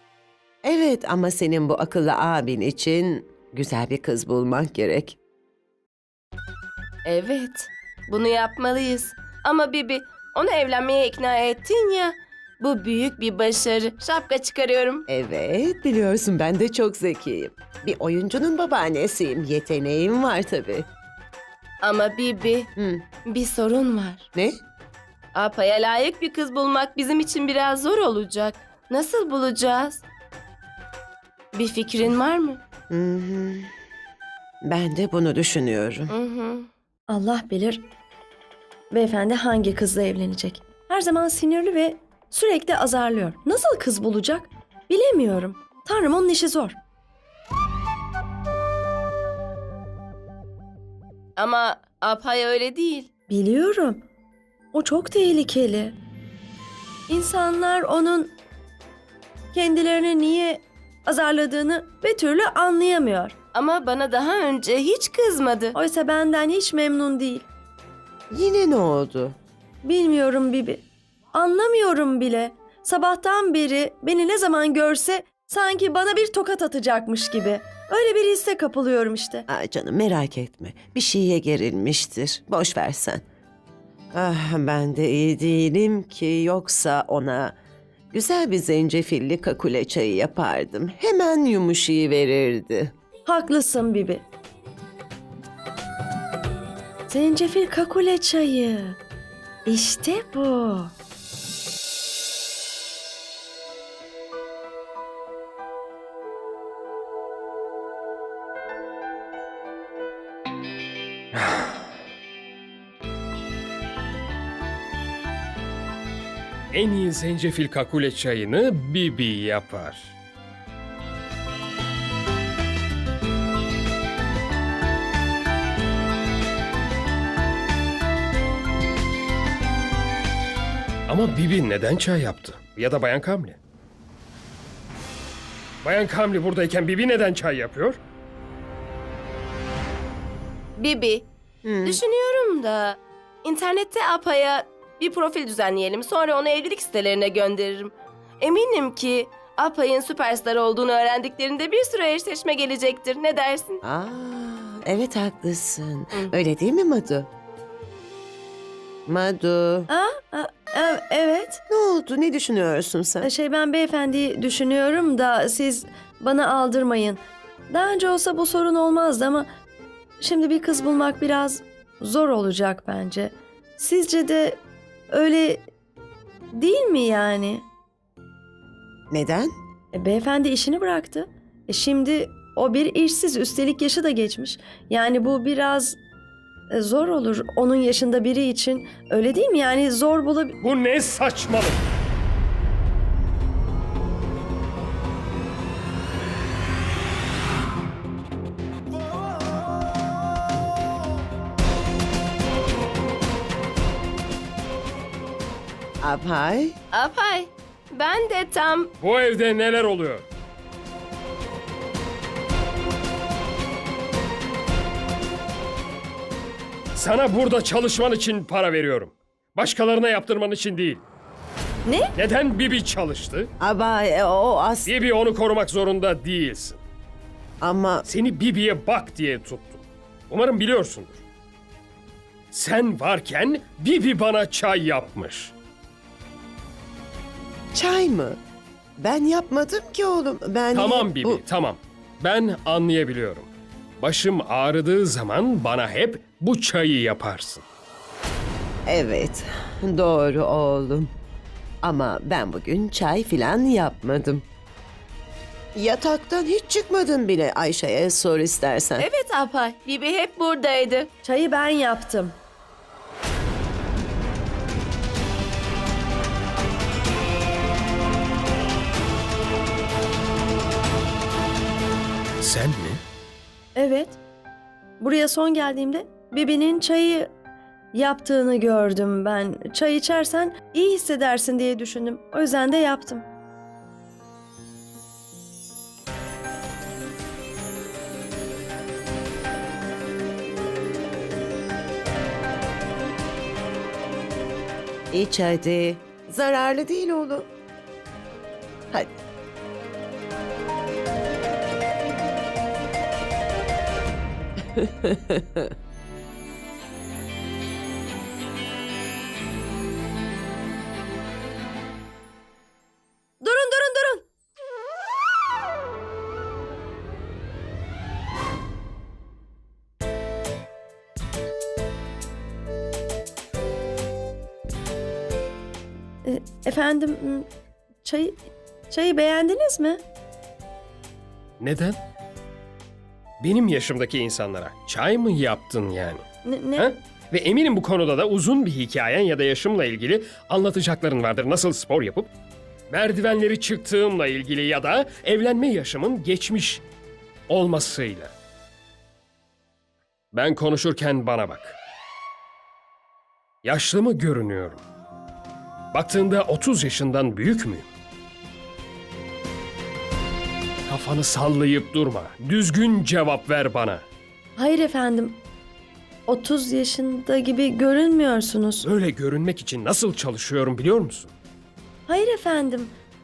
Evet ama senin bu akıllı abin için güzel bir kız bulmak gerek. Evet, bunu yapmalıyız. Ama Bibi, onu evlenmeye ikna ettin ya. Bu büyük bir başarı. Şapka çıkarıyorum. Evet biliyorsun ben de çok zekiyim. Bir oyuncunun babaannesiyim. Yeteneğim var tabii. Ama Bibi, Hı, bir sorun var. ne? Apa'ya layık bir kız bulmak bizim için biraz zor olacak. Nasıl bulacağız? Bir fikrin var mı? Hı hı. Ben de bunu düşünüyorum. Hı hı. Allah bilir beyefendi hangi kızla evlenecek. Her zaman sinirli ve sürekli azarlıyor. Nasıl kız bulacak? Bilemiyorum. Tanrım onun işi zor. Ama Apay öyle değil. Biliyorum. O çok tehlikeli. İnsanlar onun kendilerini niye azarladığını bir türlü anlayamıyor. Ama bana daha önce hiç kızmadı. Oysa benden hiç memnun değil. Yine ne oldu? Bilmiyorum Bibi. Anlamıyorum bile. Sabahtan beri beni ne zaman görse sanki bana bir tokat atacakmış gibi. Öyle bir hisse kapılıyorum işte. Aa, canım merak etme. Bir şeye gerilmiştir. Boş ver sen. Ah, ben de iyi değilim ki yoksa ona güzel bir zencefilli kakule çayı yapardım. Hemen yumuşayı verirdi. Haklısın Bibi. Zencefil kakule çayı. İşte bu. En iyi zencefil kakule çayını Bibi yapar. Ama Bibi neden çay yaptı? Ya da Bayan Kamli? Bayan Kamli buradayken Bibi neden çay yapıyor? Bibi, düşünüyorum da internette Apa'ya bir profil düzenleyelim. Sonra onu evlilik sitelerine gönderirim. Eminim ki Apa'yın süperstar olduğunu öğrendiklerinde bir sürü eşleşme gelecektir. Ne dersin? Aa, evet haklısın. Hı. Öyle değil mi Madu? Madu. Aa, aa, E- evet. Ne oldu? Ne düşünüyorsun sen? Şey ben beyefendiyi düşünüyorum da siz bana aldırmayın. Daha önce olsa bu sorun olmazdı ama şimdi bir kız bulmak biraz zor olacak bence. Sizce de öyle değil mi yani? Neden? E, beyefendi işini bıraktı. E, şimdi o bir işsiz üstelik yaşı da geçmiş. Yani bu biraz e, zor olur onun yaşında biri için. Öyle değil mi? Yani zor bulabilir. Bu ne saçmalık? Abhay, Apay, ben de tam Bu evde neler oluyor? Sana burada çalışman için para veriyorum. Başkalarına yaptırman için değil. Ne? Neden Bibi çalıştı? Abhay e, o as... Bibi onu korumak zorunda değilsin. Ama Seni Bibi'ye bak diye tuttum. Umarım biliyorsundur. Sen varken Bibi bana çay yapmış. Çay mı? Ben yapmadım ki oğlum. Ben Tamam Bibi, Bu- tamam. Ben anlayabiliyorum. Başım ağrıdığı zaman bana hep bu çayı yaparsın. Evet, doğru oğlum. Ama ben bugün çay filan yapmadım. Yataktan hiç çıkmadın bile Ayşe'ye sor istersen. evet Apay. Bibi hep buradaydı. Çayı ben yaptım. Evet. Buraya son geldiğimde Bibi'nin çayı yaptığını gördüm ben. Çay içersen iyi hissedersin diye düşündüm. O yüzden de yaptım. İç hadi. Zararlı değil oğlum. Hadi. Durun durun durun. E, Efendim m, çayı çayı beğendiniz mi? Neden? Benim yaşımdaki insanlara çay mı yaptın yani? Ne, ne? Ha? Ve eminim bu konuda da uzun bir hikayen ya da yaşımla ilgili anlatacakların vardır. Nasıl spor yapıp merdivenleri çıktığımla ilgili ya da evlenme yaşımın geçmiş olmasıyla. Ben konuşurken bana bak. Yaşlı mı görünüyorum? Baktığında 30 yaşından büyük müyüm? Kafanı sallayıp durma. Düzgün cevap ver bana. Hayır efendim. 30 yaşında gibi görünmüyorsunuz. Öyle görünmek için nasıl çalışıyorum biliyor musun? Hayır efendim.